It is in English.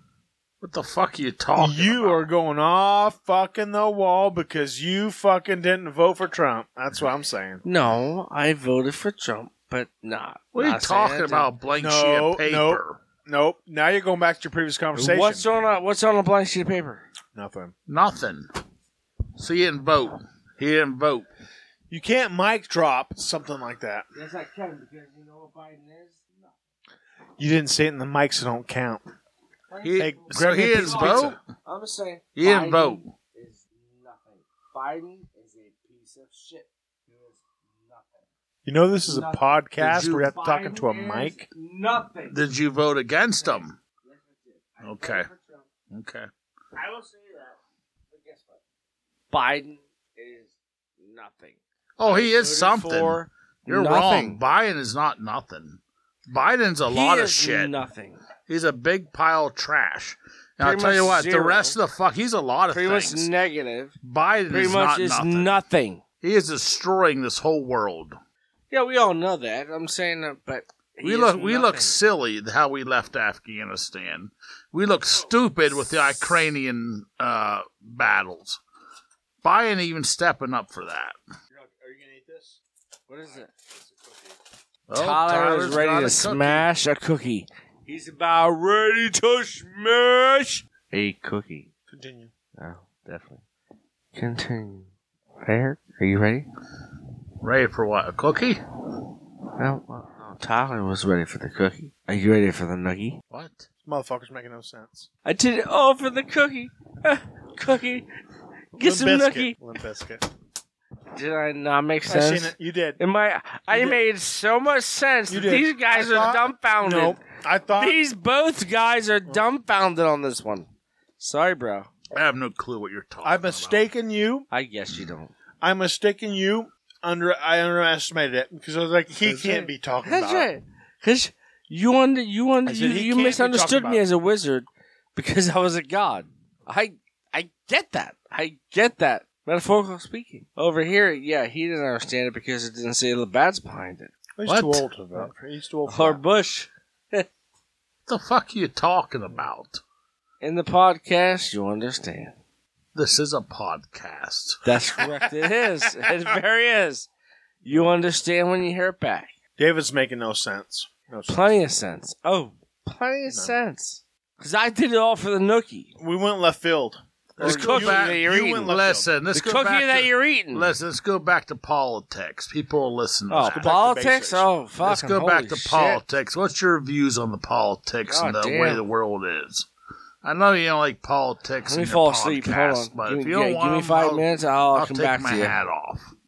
What the fuck are you talking You about? are going off fucking the wall because you fucking didn't vote for Trump. That's what I'm saying. No, I voted for Trump, but not. What are you not saying I talking didn't. about? Blank No, sheet of paper. nope. Nope. Now you're going back to your previous conversation. What's on a What's on a blank sheet of paper? Nothing. Nothing. So he didn't vote. He didn't vote. You can't mic drop something like that. Yes, I can because you know what Biden is. You didn't say it in the mic, so don't count. He, Hey, so grab he me a didn't piece of vote. pizza. I'm just saying. He didn't vote. Is nothing. Biden is a piece of shit. He is nothing. You know this is a Nothing. podcast Did you where you have to talk into a mic. Nothing. Did you vote against him? Okay. Okay. I will say that. But guess what? Biden is nothing. Oh, he is something. For You're nothing. wrong. Biden is not nothing. Biden's a lot he of is shit. Nothing. He's a big pile of trash. And I'll Pretty tell you much what, the zero. rest of the fuck, he's a lot of Pretty things. much negative. Biden Pretty is much not is nothing. nothing. he is destroying this whole world. Yeah, we all know that. I'm saying that, but he We is look we look nothing. silly how we left Afghanistan. We Oh. look stupid with the Ukrainian uh, battles. Biden even stepping up for that. What is it? Tyler Well, Oh, Tyler's is ready got to a cookie. smash Oh, a cookie. He's about ready to smash a cookie. Continue. Oh, definitely. Continue. Eric, are you ready? Ready for what? A cookie? No, well, no, Tyler was ready for the cookie. Are you ready for the noogie? What? Motherfuckers making no sense. I did it all for the cookie. Ah, cookie. Get some Limp nookie. Bizkit. Limp Bizkit. Did I not make I sense? seen it. You did. Am I? I You did. made so much sense. You that did. These guys I are thought- dumbfounded. Nope. I thought These both guys are dumbfounded on this one. Sorry, bro. I have no clue what you're talking I mistaken you. I guess you don't. I mistaken you. Under I underestimated it because I was like, he can't be talking That's about. it. right. Because you under, you under, I you, said he you can't be misunderstood talking me about as a wizard because I was a god. I I get that. I get that. Metaphorical speaking. Over here, yeah, he didn't understand it because it didn't say the bats behind it. He's What? too old for that. He's too old Or for that. Bush. What the fuck are you talking about? In the podcast, you understand. This is a podcast. That's correct. it is. It very is. You understand when you hear it back. David's making no sense. No sense. Plenty of sense. Oh, plenty of sense. Because I did it all for the nookie. We went left field. Let's Or go you- back. that you're you eating. went listen, let's The go cookie back. that to, you're eating. Let's let's go back to politics. People listen. To oh, that. go back to politics? basics. Oh, fuck. let's go back to politics. What's your views on the politics and God the damn. way the world is? I know you don't like politics. Let me in your fall asleep. podcast, Hold on. But give if me, you don't yeah, want give me them, five I'll, minutes. I'll, I'll come take back my to you. hat off.